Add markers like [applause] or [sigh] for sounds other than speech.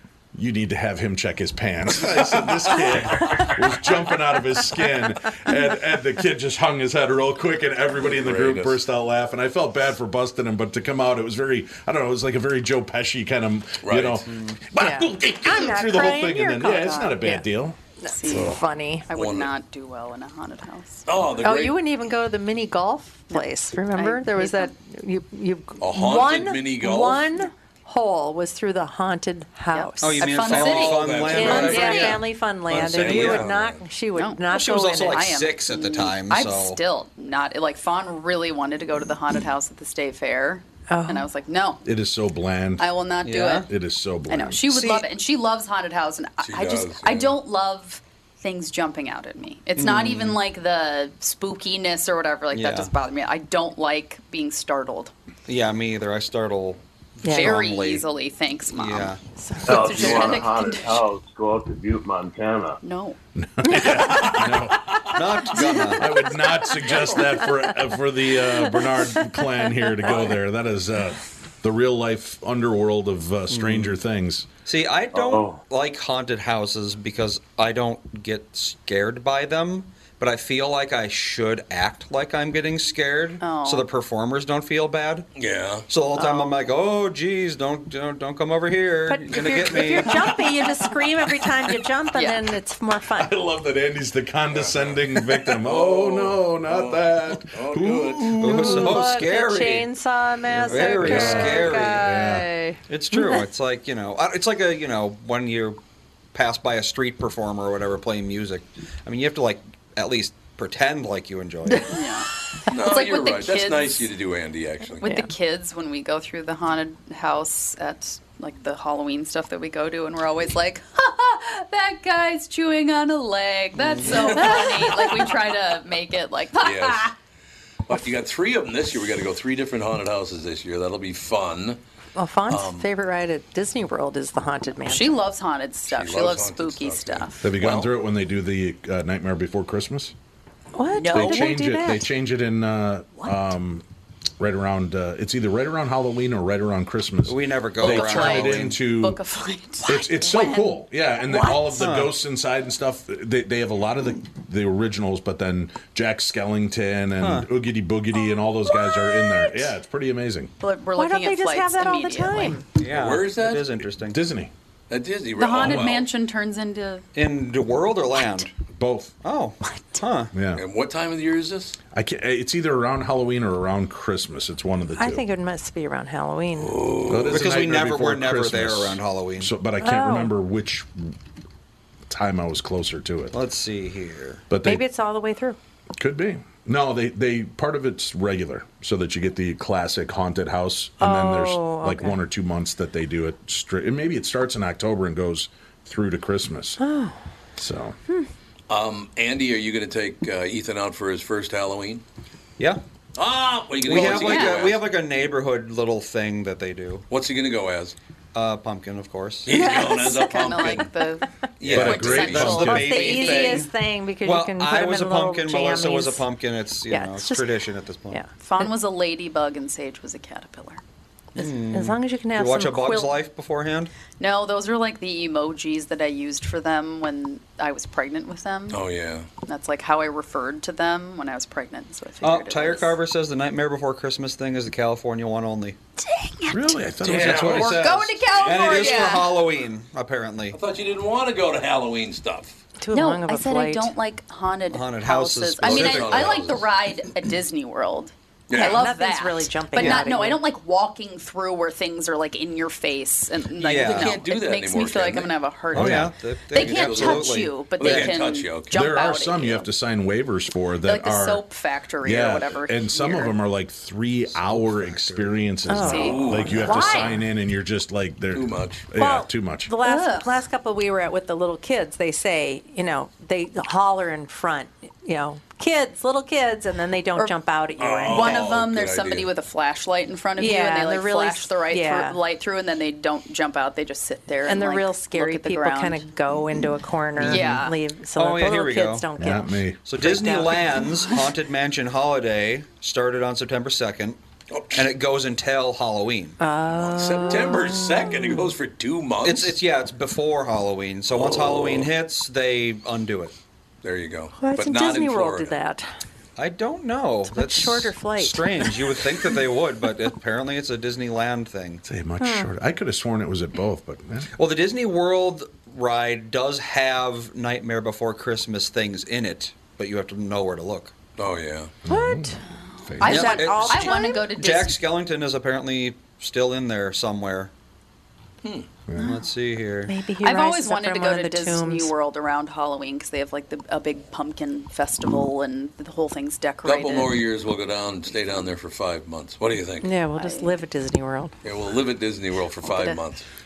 you need to have him check [laughs] his pants. I said, this kid was jumping out of his skin. And, and the kid just hung his head real quick, and everybody in the group Greatest. burst out laughing. I felt bad for busting him, but to come out, it was very, I don't know, it was like a very Joe Pesci kind of, you Right. Mm. know, Yeah. [laughs] I'm not through the whole crying, thing. you're And then, yeah, it's caught not a up. bad Yeah. deal. See, Funny. I would One- not do well in a haunted house. Oh, the Oh, great- you wouldn't even go to the mini golf place. Remember, I there was hate that you you A haunted one, mini golf? One hole was through the haunted house. Oh, you At mean Fun Fun City. Fun Fun Land? City. Fun Right, City right, yeah. Family Fun Land, City, and you yeah. would not. She would No. not She go was in also it. like I am- six at the time. I'm so. still not like Fawn really wanted to go to the haunted house at the state fair, Oh. and I was like, no, It is so bland. I will not Yeah. do it. it is so I bland. know she would See- love it, and she loves haunted house, and I, She I just does, I yeah. don't love things jumping out at me. It's not Mm. even like the spookiness or whatever. Like Yeah. that doesn't bother me. I don't like being startled Yeah, me either. I startle. Yeah. very Strongly. easily. Thanks, mom. Yeah. Now, It's a if you want a genetic haunted condition. house, go out to Butte, Montana. No. Not gonna. [laughs] I would not suggest that for uh, for the uh, Bernard clan here to go there. That is uh, the real life underworld of uh, Stranger Things. See, I don't Oh. like haunted houses because I don't get scared by them, but I feel like I should act like I'm getting scared Oh. so the performers don't feel bad. yeah. So all the time I'm like, "Oh, geez, don't don't, don't come over here. But you're if gonna you're, get me." if you're jumpy, you just scream every time you jump, and Yeah. then it's more fun. [laughs] I love that Andy's the [laughs] condescending victim. Oh no, not that. Oh, good. It was so Look, the scary. chainsaw massacre. Very scary. guy. It's true. It's like you know, I- it's like a you know when you pass by a street performer or whatever playing music. I mean, you have to like at least pretend like you enjoy it. Yeah. [laughs] No, It's like you're with the right. That's kids- nice of you to do, Andy. Actually, With Yeah. the kids, when we go through the haunted house at like the Halloween stuff that we go to, and we're always like, [laughs] ha, ha, "That guy's chewing on a leg. That's Mm. so [laughs] funny." like we try to make it like, [laughs] "Ha, Yes. ha." but you got three of them this year. We got to go three different haunted houses this year. That'll be fun. Well, Fawn's Um, favorite ride at Disney World is the Haunted Mansion. She loves haunted stuff. She, She loves, loves haunted spooky stuff. Have you gone through it when they do the uh, Nightmare Before Christmas? What? No. Why they did change do it. They that? change it in uh, um, right around. Uh, it's either right around Halloween or right around Christmas. We never go they around turn it Halloween. into Book of fights. It's, it's so When? cool, yeah. And then all of the Huh. ghosts inside and stuff. They, they have a lot of the the originals, but then Jack Skellington and Oogity Boogity and all those guys are in there. Yeah, it's pretty amazing. We're we're Why looking don't they at just flights have that all the immediately. time? Yeah, Where is that? It is interesting. Disney, At Disney The World. haunted Wow. mansion turns into In the world or land? both. Oh, huh. Yeah, And what time of the year is this? I can't, it's either around Halloween or around Christmas. It's one of the two. I think it must be around Halloween. Well, it is a Because we Nightmare never Before were never there Christmas. around Halloween. So, but I can't Oh. remember which time I was closer to it. Let's see here. But they Maybe it's all the way through. could be. No, they they part of it's regular, so that you get the classic haunted house, and then there's Oh, like okay. one or two months that they do it straight. And maybe it starts in October and goes through to Christmas. Oh. So Um, Andy, are you going to take uh, Ethan out for his first Halloween? Yeah. Ah, what are you going We to go as? have like Ethan a we West? have like a neighborhood little thing that they do. What's he going to go as? Uh, pumpkin, of course. He's going as Yes, a kind of pumpkin. like the Yeah, But a great That's quintessential the pumpkin. It's the baby easiest thing. thing because Well, you can put I them was a in pumpkin. little Melissa was a jammies. pumpkin. It's you Yeah, know, it's it's just- tradition at this point. Yeah. Fawn was a ladybug and Sage was a caterpillar. As, as long as you can have Hmm. Mm. You watch some a Bug's quilt- Life beforehand. No, those were like the emojis that I used for them when I was pregnant with them. Oh yeah. That's like how I referred to them when I was pregnant. So I figured Oh, it Tire was- Carver says the Nightmare Before Christmas thing is the California one only. really, I thought it was Yeah. That's what it We're says. going to And it is for California. Halloween, apparently. I thought you didn't want to go to Halloween stuff. Too No, long of I a said flight. I don't like haunted, Haunted houses, houses. I mean, I, specifically. I like the ride at Disney World. Yeah. I love Nothing's that. really jumping but out not at no. I you. don't like walking through where things are like in your face and like Yeah. They no, can't do it that makes anymore, me feel like can I'm gonna they? have a heart Oh, attack. yeah. They- They, they can can't touch absolutely- you, but Well, they, they can't can touch you, okay. jump there out are some at you have to sign waivers for that like the are soap factory or whatever. And some of here. Oh. them are like three hour experiences. now. See? Like you have to Why? sign in and you're just like they're Too much. Yeah, Well, too much. The Ugh. last last couple we were at with the little kids, they say, you know, they holler in front, you know, kids, little kids, and then they don't Or- jump out at you. or One of Oh, them, good there's somebody idea. with a flashlight in front of you, Yeah, and they and like they're really flash the s- right yeah. through, light through, and then they don't jump out. They just sit there. And, and the like, real look scary at the people ground. kind of go into a corner Yeah. and leave, so Oh, that yeah, the here little we kids go. don't get Not me. So freaked [laughs] out. Disneyland's Haunted Mansion Holiday started on September 2nd, Oh. and it goes until Halloween. Uh, September second. It goes for two months. It's it's yeah, it's before Halloween. So once Halloween hits, they undo it. Oh. there you go. Why but doesn't not Disney in World do Florida. that? I don't know. It's much shorter flight. Strange. You would think that they would, [laughs] but apparently it's a Disneyland thing. Say much shorter. I could have sworn it was at both, but eh. Well, the Disney World ride does have Nightmare Before Christmas things in it, but you have to know where to look. Oh yeah. Mm-hmm. What? I, Yeah, want- it's- I want to go to Disney. Jack Skellington is apparently still in there somewhere. Let's see here. Maybe he I've always rises up wanted from to one go of to the Disney tombs. World around Halloween because they have like the, a big pumpkin festival and the whole thing's A decorated. Mm. couple more years, we'll go down, and stay down there for five months. What do you think? Yeah, we'll just live at Disney World. Yeah, we'll live at Disney World for get five a- months.